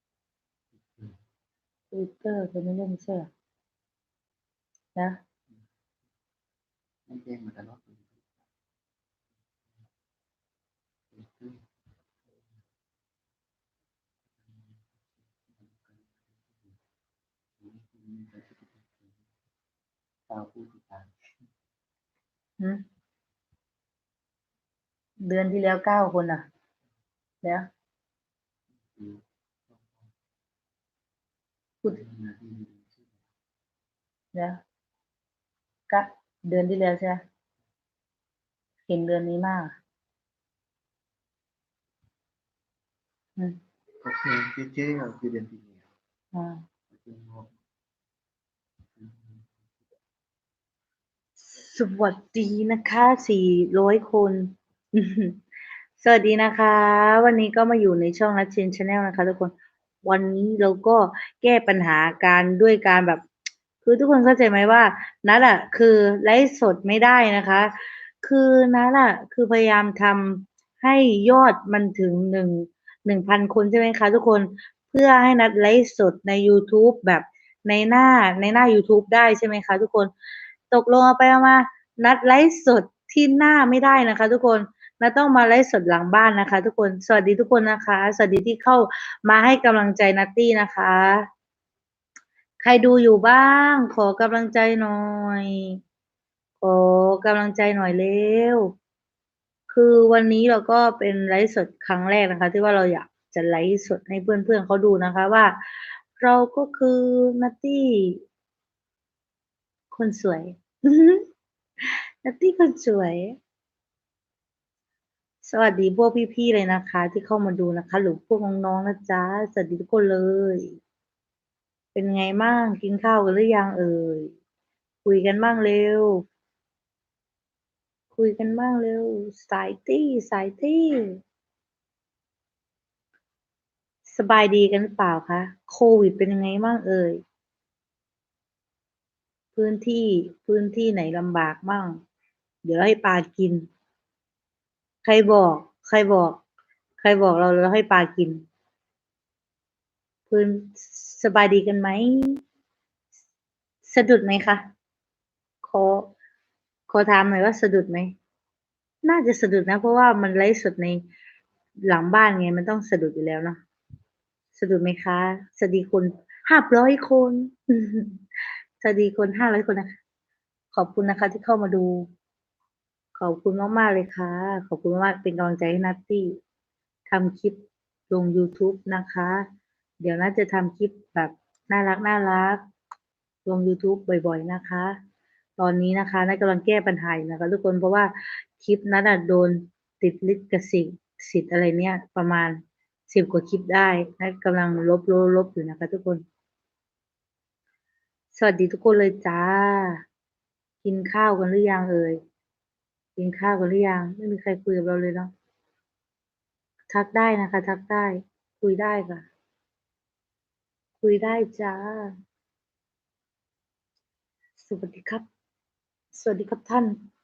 ทวิตเตอร์เธอไม่เล่นใช่หรอนะไม่แจ้งมาตลอดตาผู้ติดตามหืม เดือนที่แล้วเก้าคนอะ แล้วพูดนาทีแล้วก็เดือนที่แล้วใช่ไหมเห็นเดือนนี้มากอืมก็คือเจ๊ๆก็คือเดือนที่แล้วอ่าเป็นงบสวัสดีนะคะสี่ร้อยคนอื้อหือ สวัสดีนะคะ วันนี้ก็มาอยู่ในช่องนัทเชนชาแนลนะคะทุกคนวันนี้เราก็แก้ปัญหาการด้วยการแบบ คือทุกคนเข้าใจไหมว่านัดอะคือไลฟ์สดไม่ได้นะคะ คือนัดอะคือพยายามทำให้ยอดมันถึงหนึ่งหนึ่งพันคนใช่ไหมคะทุกคนเพื่อให้นัดไลฟ์สดใน YouTube แบบในหน้าในหน้า YouTube ได้ใช่ไหมคะทุกคน ตกลงไปมานัดไลฟ์สดที่หน้าไม่ได้นะคะ ทุกคน นัดต้องมาไลฟ์สดหลังบ้านนะคะ ทุกคนสวัสดีทุกคนนะคะ สวัสดีที่เข้ามาให้กำลังใจนัตตี้นะคะ ใครดูอยู่บ้าง ขอกำลังใจหน่อยขอกำลังใจหน่อยเร็วคือวันนี้เราก็เป็นไลฟ์สดครั้งแรกนะคะ ที่ว่าเราอยากจะไลฟ์สดให้เพื่อนๆเขาดูนะคะว่า เราก็คือนัตตี้คนสวยนัตตี้คนสวย สวัสดีพวกพี่ๆเลยนะคะ ที่เข้ามาดูนะคะ หรือพวกน้องๆนะจ๊ะสวัสดีทุกคนเลย เป็นไงบ้างกินข้าวกันหรือยังเอ่ยคุยกันบ้างเร็ว คุยกันบ้างเร็วสายตี้สายตี้สบายดีกันเปล่าคะโควิดเป็นยังไงบ้างเอ่ยพื้นที่พื้นที่ไหนลำบากบ้างเดี๋ยวให้ปลากิน ใครบอก ใครบอก ใครบอกเราเราให้ปลากินพื้นสบายดีกันไหม สะดุดไหมคะขอขอถามหน่อยว่าสะดุดไหม น่าจะสะดุดนะ เพราะว่ามันไลฟ์สดในหลังบ้านไง มันต้องสะดุดอยู่แล้วเนาะสะดุดไหมคะสวัสดีคนห้าร้อยคนสวัสดีคนห้าร้อยคนนะคะขอบคุณนะคะที่เข้ามาดู ขอบคุณมาก ๆ เลยค่ะ ขอบคุณมากเป็นกำลังใจให้นัตตี้ทำคลิปลง YouTube นะคะ เดี๋ยวน่าจะทำคลิปแบบน่ารักน่ารักลง YouTube บ่อย ๆ นะคะ ตอนนี้นะคะนัทกำลังแก้ปัญหาอยู่นะคะ ทุกคนเพราะว่าคลิปนั้นโดนติดลิขสิทธิ์สิทธิ์อะไรเนี่ย ประมาณสิบกว่าคลิปได้นัทกำลังลบลบลบอยู่นะคะ ทุกคน สวัสดีทุกคนเลยจ้า กินข้าวกันหรือยังเอ่ย กินข้าวกันหรือยัง ไม่มีใครคุยกับเราเลยเนาะ ทักได้นะคะ ทักได้ คุยได้ค่ะ คุยได้จ้า สวัสดีครับ สวัสดีครับท่าน